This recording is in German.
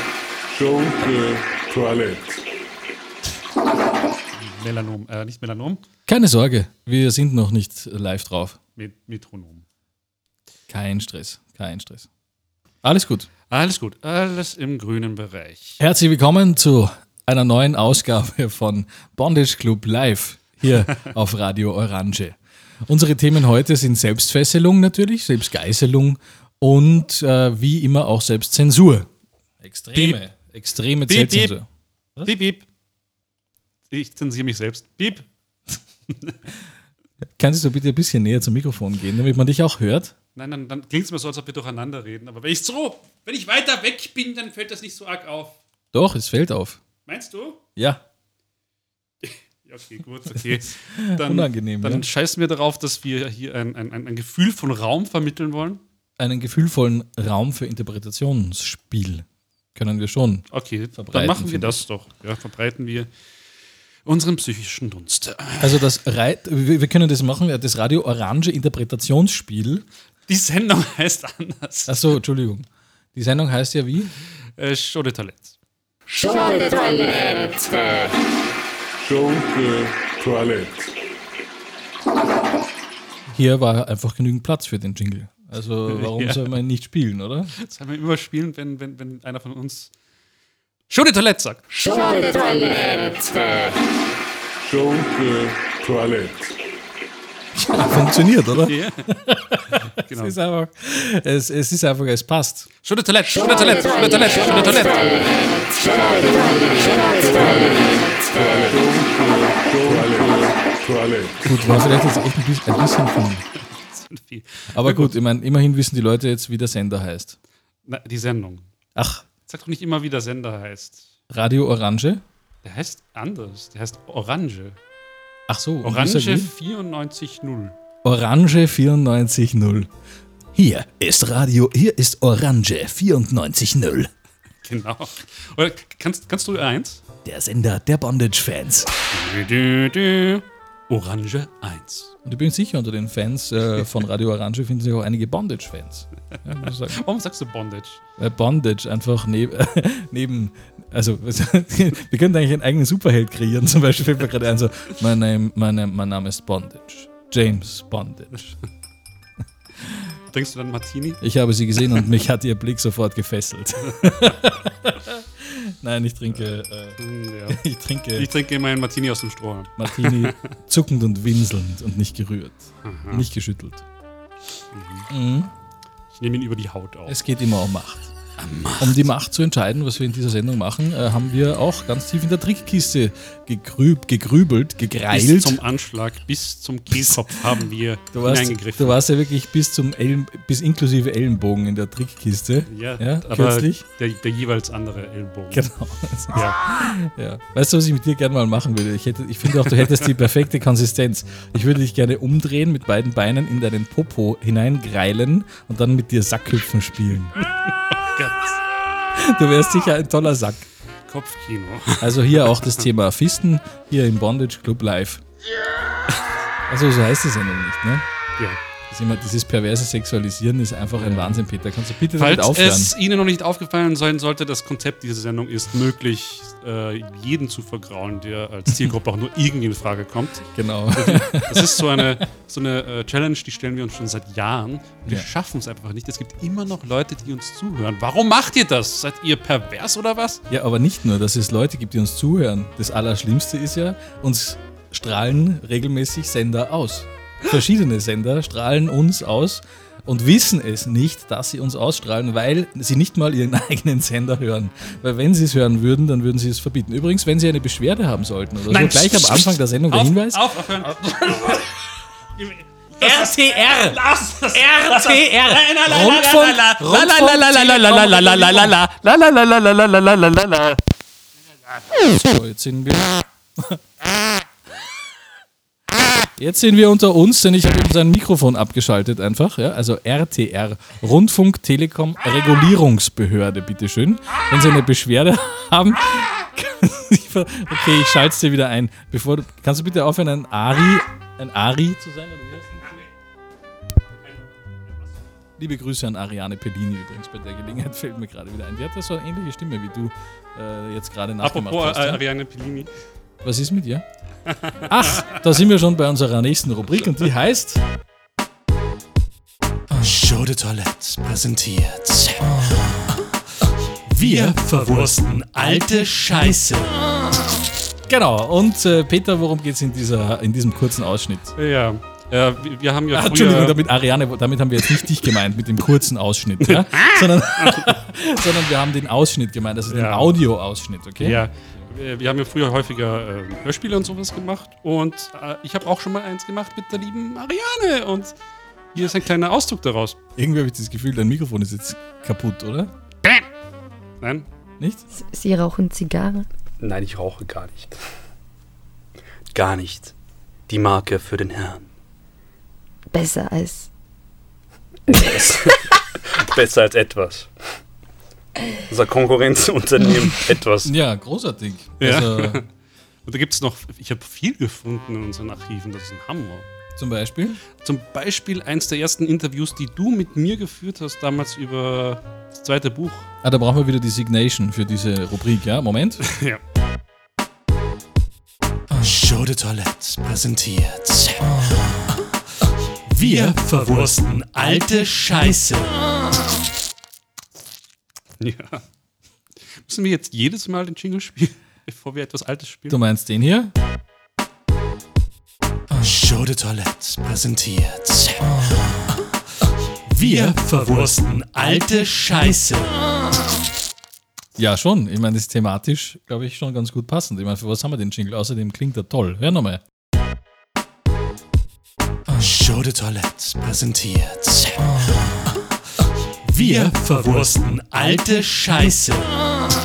Schunke Toilette. Melanom, äh, nicht Melanom, Keine Sorge, wir sind noch nicht live drauf. Met Metronom. Kein Stress, kein Stress. Alles gut. Alles gut, alles im grünen Bereich. Herzlich willkommen zu einer neuen Ausgabe von Bondage Club Live hier auf Radio Orange. Unsere Themen heute sind Selbstfesselung natürlich, Selbstgeißelung und äh, wie immer auch Selbstzensur. Extreme, extreme Piep, piep. Selbstzensur. Piep, piep. Ich zensiere mich selbst. Piep. Kannst du bitte ein bisschen näher zum Mikrofon gehen, damit man dich auch hört? Nein, dann, dann klingt es mir so, als ob wir durcheinander reden. Aber wenn ich so, wenn ich weiter weg bin, dann fällt das nicht so arg auf. Doch, es fällt auf. Meinst du? Ja, Ja, okay, gut, okay. Dann, Unangenehm, Dann ja. scheißen wir darauf, dass wir hier ein, ein, ein Gefühl von Raum vermitteln wollen. Einen gefühlvollen Raum für Interpretationsspiel können wir schon. Okay, dann Verbreiten, machen wir das doch. Ja, verbreiten wir unseren psychischen Dunst. Also das Reit, wir können das machen, das Radio Orange Interpretationsspiel. Die Sendung heißt anders. Achso, Entschuldigung. Die Sendung heißt ja wie? Äh, Show de Talent. Schunke Toilette. Schunke Toilette. Hier war einfach genügend Platz für den Jingle. Also warum Ja. soll man nicht spielen, oder? Das haben wir immer spielen, wenn, wenn, wenn einer von uns Show de Talent sagt. Schunke Toilette. Schunke Toilette. Funktioniert, oder? Ja. genau. Es ist einfach, es, es ist einfach, es passt. Show de Talent, Show de Talent, Show de Talent, Show de Talent. Toilette. Toilette. Gut, war vielleicht jetzt echt ein bisschen, ein bisschen viel. Aber gut, ich meine, immerhin wissen die Leute jetzt, wie der Sender heißt. Na, die Sendung. Ach, Sag doch nicht immer, wie der Sender heißt. Radio Orange? Der heißt anders. Der heißt Orange. Ach so, Orange vis-à-vis? 94.0 Orange 94.0. Hier ist Radio, hier ist Orange 94.0. Genau. Oder kannst, kannst du eins? Der Sender der Bondage-Fans. Orange 1. Und ich bin sicher, unter den Fans äh, von Radio Orange finden sich auch einige Bondage-Fans. Ja. Warum sagst du Bondage? Äh, Bondage einfach neb neben, also wir könnten eigentlich einen eigenen Superheld kreieren. Zum Beispiel fällt mir gerade ein, so, mein, Name, mein, Name, mein Name ist Bondage. James Bondage. Trinkst du dann Martini? Ich habe sie gesehen und mich hat ihr Blick sofort gefesselt. Nein, ich trinke, äh, ja. ich trinke Ich trinke immer einen Martini aus dem Strohhalm. Martini zuckend und winselnd und nicht gerührt. Nicht geschüttelt. Mhm. Ich nehme ihn über die Haut auf. Es geht immer um Macht. Um die Macht zu entscheiden, was wir in dieser Sendung machen, äh, haben wir auch ganz tief in der Trickkiste gegrüb, gegrübelt, bis gegreilt. zum Anschlag, bis zum Kehlkopf haben wir Du warst, hineingegriffen. du warst ja wirklich bis zum Ellen, bis inklusive Ellenbogen in der Trickkiste. ja, Ja, aber kürzlich. Der, der jeweils andere Ellbogen. Genau. Ja. Ja. Weißt du, was ich mit dir gerne mal machen würde? Ich, hätte, ich finde auch, du hättest die perfekte Konsistenz. Ich würde dich gerne umdrehen, mit beiden Beinen in deinen Popo hineingreilen und dann mit dir Sackhüpfen spielen. Gott. Du wärst sicher ein toller Sack. Kopfkino. Also hier auch das Thema Fisten, hier im Bondage Club Live. Also so heißt die Sendung nicht, ne? Ja. Das ist immer, dieses perverse Sexualisieren ist einfach ein Wahnsinn, Peter. Kannst du bitte damit Falls aufhören? es Ihnen noch nicht aufgefallen sein sollte, das Konzept dieser Sendung ist möglich, äh, jeden zu vergrauen, der als Zielgruppe auch nur irgendwie in Frage kommt. Genau. Das ist so eine, so eine äh, Challenge, die stellen wir uns schon seit Jahren. Wir Ja. schaffen es einfach nicht. Es gibt immer noch Leute, die uns zuhören. Warum macht ihr das? Seid ihr pervers oder was? Ja, aber nicht nur, dass es Leute gibt, die uns zuhören. Das Allerschlimmste ist ja, uns strahlen regelmäßig Sender aus. Verschiedene Sender strahlen uns aus und wissen es nicht, dass sie uns ausstrahlen, weil sie nicht mal ihren eigenen Sender hören. Weil wenn sie es hören würden, dann würden sie es verbieten. Übrigens, wenn sie eine Beschwerde haben sollten oder Nein, so, gleich am Anfang der Sendung der Auf, Hinweis. auf, aufhören. RTR! Lass das. RTR! So, jetzt sind wir. Jetzt sind wir unter uns, denn ich habe eben sein Mikrofon abgeschaltet einfach. Ja? Also RTR, Rundfunk Telekom Regulierungsbehörde, bitteschön. Wenn Sie eine Beschwerde haben, okay, ich schalte es dir wieder ein. Bevor du, kannst du bitte aufhören, ein Ari, ein Ari zu sein? Liebe Grüße an Ariane Pellini übrigens bei der Gelegenheit, fällt mir gerade wieder ein. Die hat ja so eine ähnliche Stimme wie du äh, jetzt gerade nachgemacht Apropos hast. äh, ja? Ariane Pellini. Was ist mit ihr? Ach, da sind wir schon bei unserer nächsten Rubrik und die heißt Show de Toilette präsentiert. Wir verwursten alte Scheiße. Genau, und äh, Peter, worum geht es in, dieser- in diesem kurzen Ausschnitt? Ja. Äh, wir, haben ja Ah, früher... Entschuldigung, damit Ariane, damit haben wir jetzt nicht dich gemeint mit dem kurzen Ausschnitt, ja? sondern, sondern wir haben den Ausschnitt gemeint, also den Ja. Audioausschnitt, okay? Ja, wir wir haben ja früher häufiger äh, Hörspiele und sowas gemacht und äh, ich habe auch schon mal eins gemacht mit der lieben Ariane und hier ist ein kleiner Ausdruck daraus. Irgendwie habe ich das Gefühl, dein Mikrofon ist jetzt kaputt, oder? Nein? Nicht? Sie rauchen Zigarre. Nein, ich rauche gar nicht. Gar nicht. Die Marke für den Herrn. Besser als. Besser als etwas. Unser Konkurrenzunternehmen etwas. Ja, großartig. Ja. Also Und da gibt es noch, ich habe viel gefunden in unseren Archiven, das ist ein Hammer. zum Beispiel. Zum Beispiel eins der ersten Interviews, die du mit mir geführt hast, damals über das zweite Buch. Ah, da brauchen wir wieder die Signation für diese Rubrik, ja? Moment. Ja. Show de Toilette präsentiert. Wir verwursten alte Scheiße. ja. Müssen wir jetzt jedes Mal den Jingle spielen, bevor wir etwas Altes spielen? Du meinst den hier? Show de Toilette präsentiert. Wir verwursten alte Scheiße. Ja, schon. Ich meine, das ist thematisch, glaube ich, schon ganz gut passend. Ich meine, für was haben wir den Jingle? Außerdem klingt er toll. Hör nochmal. Show de Toilette präsentiert. Wir verwursten alte Scheiße.